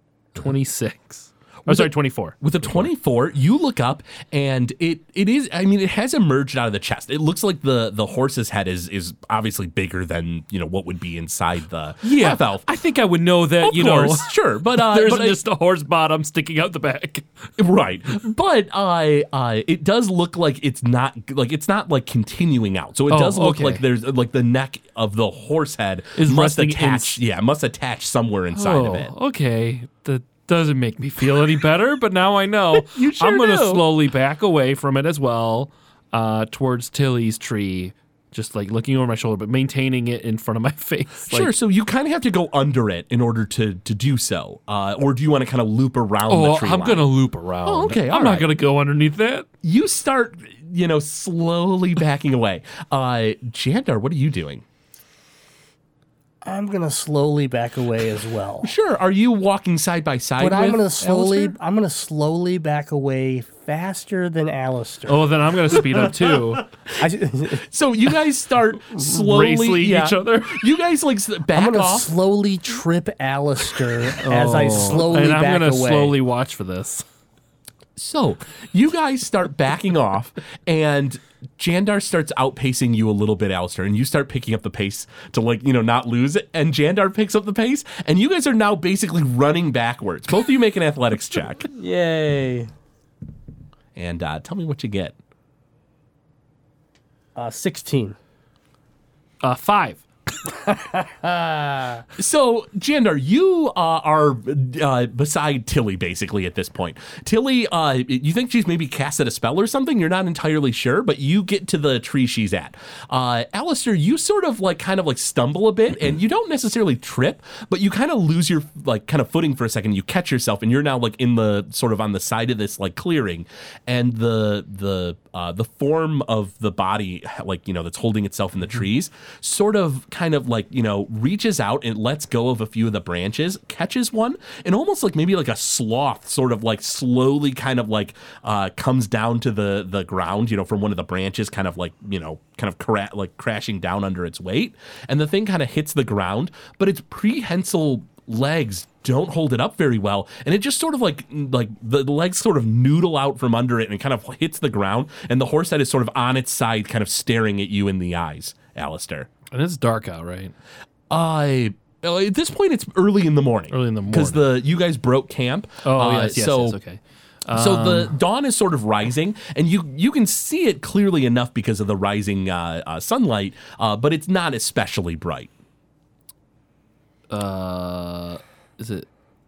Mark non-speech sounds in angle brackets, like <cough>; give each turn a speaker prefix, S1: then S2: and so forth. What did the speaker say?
S1: twenty-six.
S2: Oh,
S1: I'm sorry, twenty-four.
S3: With a 24, you look up and it it is I mean it has emerged out of the chest. It looks like the the horse's head is is obviously bigger than, you know, what would be inside the half elf.
S1: I think I would know that.
S3: Of
S1: you
S3: course,
S1: know, <laughs>
S3: sure, but uh,
S1: there
S3: but
S1: isn't
S3: I-
S1: just a horse bottom sticking out the back.
S3: right but i i it does look like it's not like it's not like continuing out so it
S1: Oh,
S3: does look
S1: okay.
S3: like there's like the neck of the horse head
S1: Is
S3: must
S1: resting in-
S3: attach yeah must attach somewhere inside of it
S1: Oh, Okay, that doesn't make me feel any better, but now I know.
S3: <laughs> You sure
S1: I'm gonna
S3: do.
S1: slowly back away from it as well. uh, towards Tilly's tree, just like looking over my shoulder, but maintaining it in front of my <laughs> face.
S3: Sure.
S1: Like,
S3: so you kind of have to go under it in order to to do so, uh, or do you want to kind of loop around
S1: Oh,
S3: the tree?
S1: I'm
S3: line?
S1: gonna loop around.
S3: Oh, okay, all
S1: I'm not
S3: right.
S1: gonna go underneath that.
S3: You start, you know, slowly backing away. Uh, Jandar, what are you doing?
S4: I'm gonna slowly back away as <laughs> well.
S3: Sure. Are you walking side by side?
S4: But
S3: with
S4: I'm gonna slowly,
S3: Alistair?
S4: I'm gonna slowly back away faster than Alistair.
S1: Oh, then I'm gonna speed
S3: <laughs>
S1: up too.
S4: I, <laughs> am
S3: So you guys
S4: <laughs>
S3: start slowly
S1: Racely
S3: yeah.
S1: each other.
S3: You guys like s- back
S4: gonna
S3: off.
S4: slowly trip Alistair as I slowly
S1: and I'm
S4: back
S1: gonna
S4: away.
S1: slowly watch for this.
S3: So you guys start backing off, and Jandar starts outpacing you a little bit, Alistair, and you start picking up the pace to like you know not lose it. And Jandar picks up the pace, and you guys are now basically running backwards. Both of you make an athletics check,
S4: Yay!
S3: and uh, tell me what you get.
S4: Uh, Sixteen.
S1: Uh, five.
S3: So, Jandar, you uh, are uh, beside Tilly basically at this point. Tilly, uh, you think she's maybe casted a spell or something? You're not entirely sure, but you get to the tree she's at. Uh, Alistair, you sort of like kind of like stumble a bit and you don't necessarily trip, but you kind of lose your like kind of footing for a second. You catch yourself and you're now like in the sort of on the side of this like clearing and the, the, uh, the form of the body, like, you know, that's holding itself in the trees, sort of kind of like, you know, reaches out and lets go of a few of the branches, catches one, and almost like maybe like a sloth, sort of like slowly kind of like uh, comes down to the, the ground, you know, from one of the branches, kind of like, you know, kind of cra- like crashing down under its weight. And the thing kind of hits the ground, but its prehensile legs don't hold it up very well and it just sort of like like the the legs sort of noodle out from under it and it kind of hits the ground and the horse head is sort of on its side kind of staring at you in the eyes Alistair.
S1: And it's dark out, right?
S3: I uh, at this point it's early in the morning
S1: Early in the
S3: because the you guys broke camp
S1: Oh,
S3: Uh,
S1: yes, yes,
S3: so
S1: yes. Okay. Um,
S3: so the dawn is sort of rising, and you you can see it clearly enough because of the rising uh, uh, sunlight, uh, but it's not especially bright.
S1: Uh, is it